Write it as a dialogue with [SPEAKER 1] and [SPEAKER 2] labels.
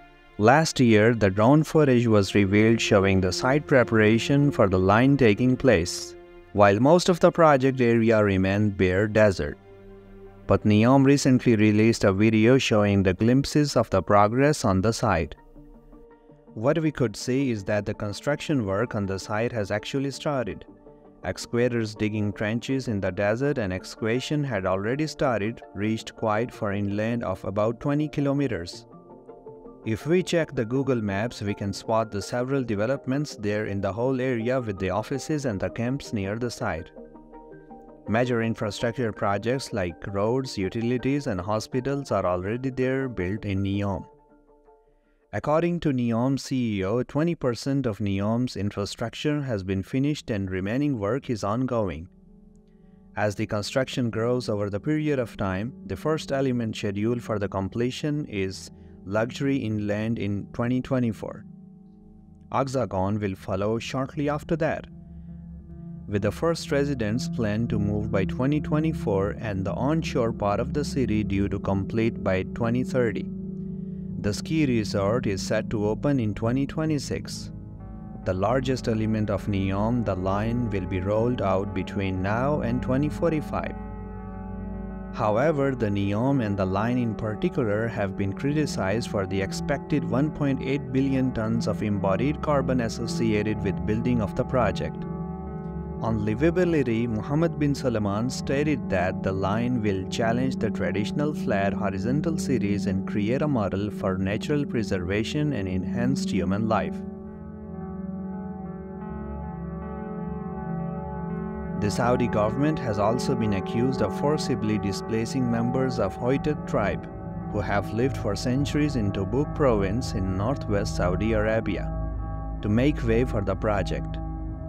[SPEAKER 1] Last year, the drone footage was revealed showing the site preparation for the line taking place while most of the project area remained bare desert. But Neom recently released a video showing the glimpses of the progress on the site. What we could see is that the construction work on the site has actually started. Excavators digging trenches in the desert and excavation had already started, reached quite far inland of about 20 kilometers. If we check the Google Maps, we can spot the several developments there in the whole area with the offices and the camps near the site. Major infrastructure projects like roads, utilities and hospitals are already there built in Neom. According to Neom CEO, 20% of Neom's infrastructure has been finished and remaining work is ongoing. As the construction grows over the period of time, the first element scheduled for the completion is luxury inland in 2024. Oxagon will follow shortly after that, with the first residents planned to move by 2024 and the onshore part of the city due to complete by 2030. The ski resort is set to open in 2026. The largest element of Neom, the line, will be rolled out between now and 2045. However, the NEOM and the line in particular have been criticized for the expected 1.8 billion tons of embodied carbon associated with building of the project. On livability, Mohammed bin Salman stated that the line will challenge the traditional flat horizontal series and create a model for natural preservation and enhanced human life. The Saudi government has also been accused of forcibly displacing members of Huwaitat tribe who have lived for centuries in Tabuk province in northwest Saudi Arabia to make way for the project.